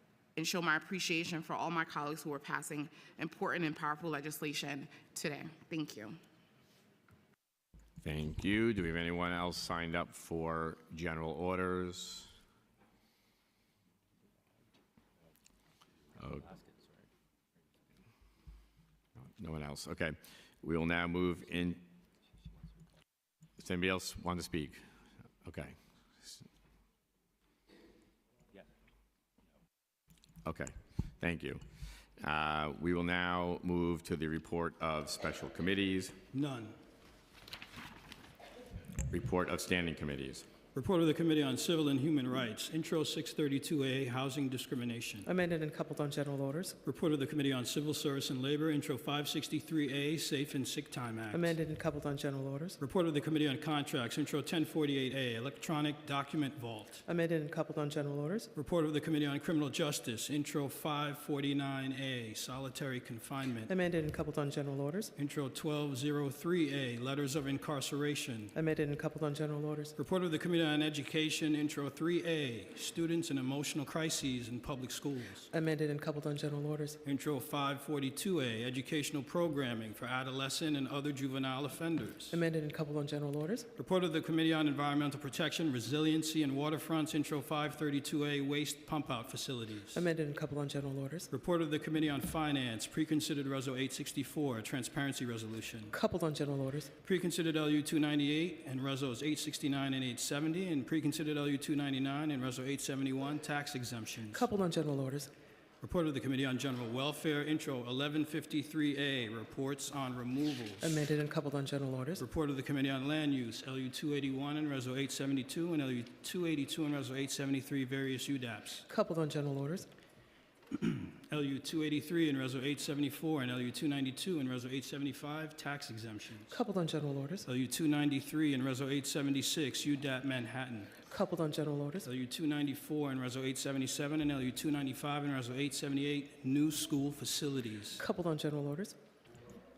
and show my appreciation for all my colleagues who are passing important and powerful legislation today. Thank you. Thank you. Do we have anyone else signed up for general orders? Oh. No one else. Okay. We will now move in. Does anybody else want to speak? Okay. Okay. Thank you. Uh, we will now move to the report of special committees. None. Report of standing committees. Report of the Committee on Civil and Human Rights, Intro 632A, Housing Discrimination. Amended and coupled on general orders. Report of the Committee on Civil Service and Labor, Intro 563A, Safe and Sick Time Act. Amended and coupled on general orders. Report of the Committee on Contracts, Intro 1048A, Electronic Document Vault. Amended and coupled on general orders. Report of the Committee on Criminal Justice, Intro 549A, Solitary Confinement. Amended and coupled on general orders. Intro 1203A, Letters of Incarceration. Amended and coupled on general orders. Report of the Committee on Education, Intro 3A, Students and Emotional Crises in Public Schools. Amended and coupled on general orders. Intro 542A, Educational Programming for Adolescent and Other Juvenile Offenders. Amended and coupled on general orders. Report of the Committee on Environmental Protection, Resiliency, and Waterfronts, Intro 532A, Waste Pump Out Facilities. Amended and coupled on general orders. Report of the Committee on Finance, Preconsidered Reso 864, Transparency Resolution. Coupled on general orders. Preconsidered LU 298 and Resos 869 and 870, and Preconsidered LU 299 and Reso 871, Tax Exemptions. Coupled on general orders. Report of the Committee on General Welfare, Intro 1153A, Reports on Removals. Amended and coupled on general orders. Report of the Committee on Land Use, LU 281 and Reso 872, and LU 282 and Reso 873, various UDAPs. Coupled on general orders. LU 283 and Reso 874, and LU 292 and Reso 875, tax exemptions. Coupled on general orders. LU 293 and Reso 876, UDAP Manhattan. Coupled on general orders. LU 294 and Reso 877, and LU 295 and Reso 878, new school facilities. Coupled on general orders.